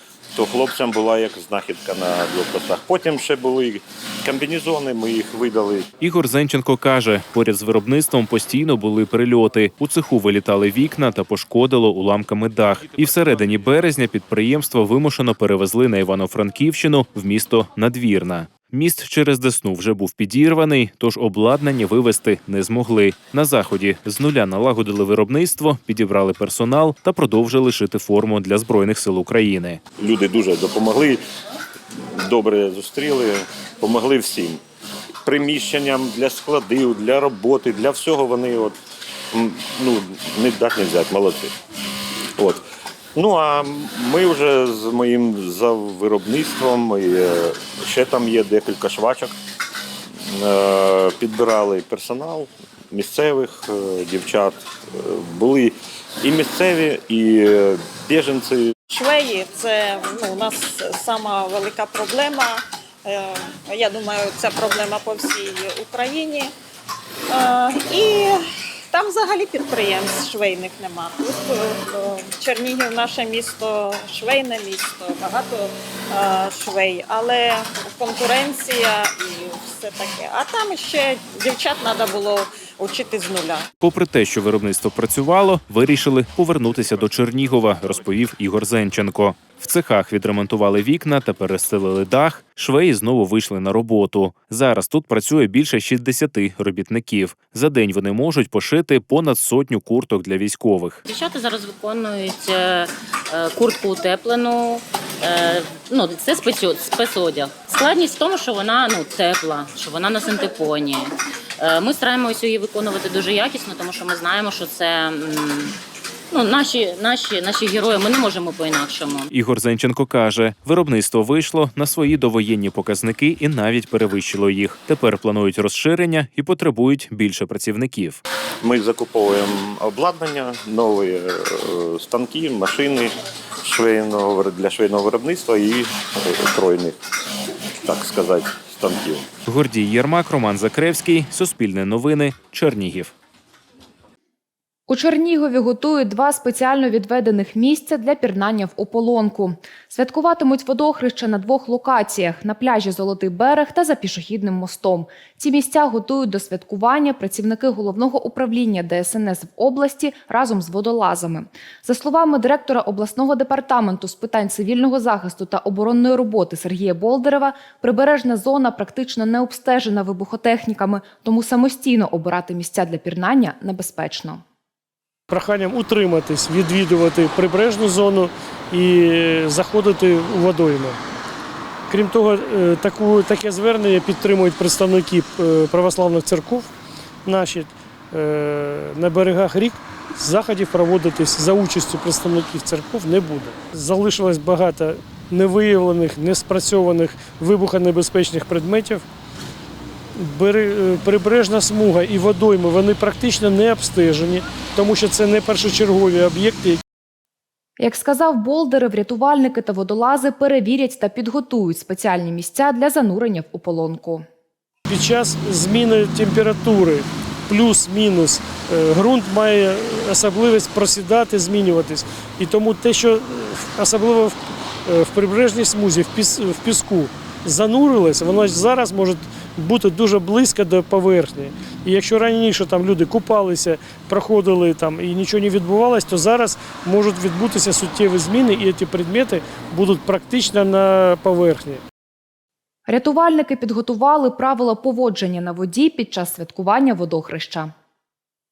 То хлопцям була як знахідка на блокпостах. Потім ще були комбінезони, ми їх видали. Ігор Зенченко каже, поряд з виробництвом постійно були прильоти. У цеху вилітали вікна та пошкодило уламками дах. І всередині березня підприємство вимушено перевезли на Івано-Франківщину в місто Надвірна. Міст через Десну вже був підірваний, тож обладнання вивезти не змогли. На заході з нуля налагодили виробництво, підібрали персонал та продовжили шити форму для збройних сил України. Люди дуже допомогли, добре зустріли, допомогли всім. Приміщенням для складів, для роботи, для всього вони от, ну, не дати не взяти, молодці. От. Ну а ми вже з моїм завиробництвом, і, е, ще там є декілька швачок. Е, Підбирали персонал місцевих е, дівчат. Е, Були і місцеві, і біженці, Швеї це ну, у нас сама велика проблема. Я думаю, це проблема по всій Україні. І там взагалі підприємств швейних нема. Тут е, Чернігів наше місто, швейне місто, багато е, швей, але конкуренція і все таке. А там ще дівчат треба було вчити з нуля. Попри те, що виробництво працювало, вирішили повернутися до Чернігова, розповів Ігор Зенченко. В цехах відремонтували вікна та перестелили дах. Швеї знову вийшли на роботу. Зараз тут працює більше 60 робітників. За день вони можуть пошити понад сотню курток для військових. Дівчата зараз виконують е, е, куртку утеплену. Е, ну, це спецодяг. Складність в тому, що вона ну, тепла, що вона на синтепоні. Ми стараємося її виконувати дуже якісно, тому що ми знаємо, що це ну, наші, наші, наші герої. Ми не можемо по-інакшому. Ігор Зенченко каже, виробництво вийшло на свої довоєнні показники і навіть перевищило їх. Тепер планують розширення і потребують більше працівників. Ми закуповуємо обладнання, нові е, станки, машини швейного для швейного виробництва і е, кройних, так сказати, станків. Гордій Єрмак, Роман Закревський, Суспільне новини, Чернігів. У Чернігові готують два спеціально відведених місця для пірнання в ополонку. Святкуватимуть водохреща на двох локаціях на пляжі Золотий берег та за пішохідним мостом. Ці місця готують до святкування працівники головного управління ДСНС в області разом з водолазами. За словами директора обласного департаменту з питань цивільного захисту та оборонної роботи Сергія Болдерева, прибережна зона практично не обстежена вибухотехніками, тому самостійно обирати місця для пірнання небезпечно. Проханням утриматись, відвідувати прибережну зону і заходити у водойми. Крім того, е, таку, таке звернення підтримують представники е, православних церков наші Е, на берегах рік заходів проводитись за участю представників церков не буде. Залишилось багато невиявлених, неспрацьованих вибухонебезпечних предметів. Е, Прибережна смуга і водойми вони практично не обстежені, тому що це не першочергові об'єкти, Як сказав Болдерев, рятувальники та водолази перевірять та підготують спеціальні місця для занурення в ополонку. Під час зміни температури плюс-мінус е, ґрунт має особливість просідати, змінюватись. І тому те, що е, особливо в, прибережній смузі, в, в піску занурилось, воно зараз може бути дуже близько до поверхні. І якщо раніше там люди купалися, проходили там і нічого не відбувалось, то зараз можуть відбутися суттєві зміни, і ці предмети будуть практично на поверхні. Рятувальники підготували правила поводження на воді під час святкування водохреща.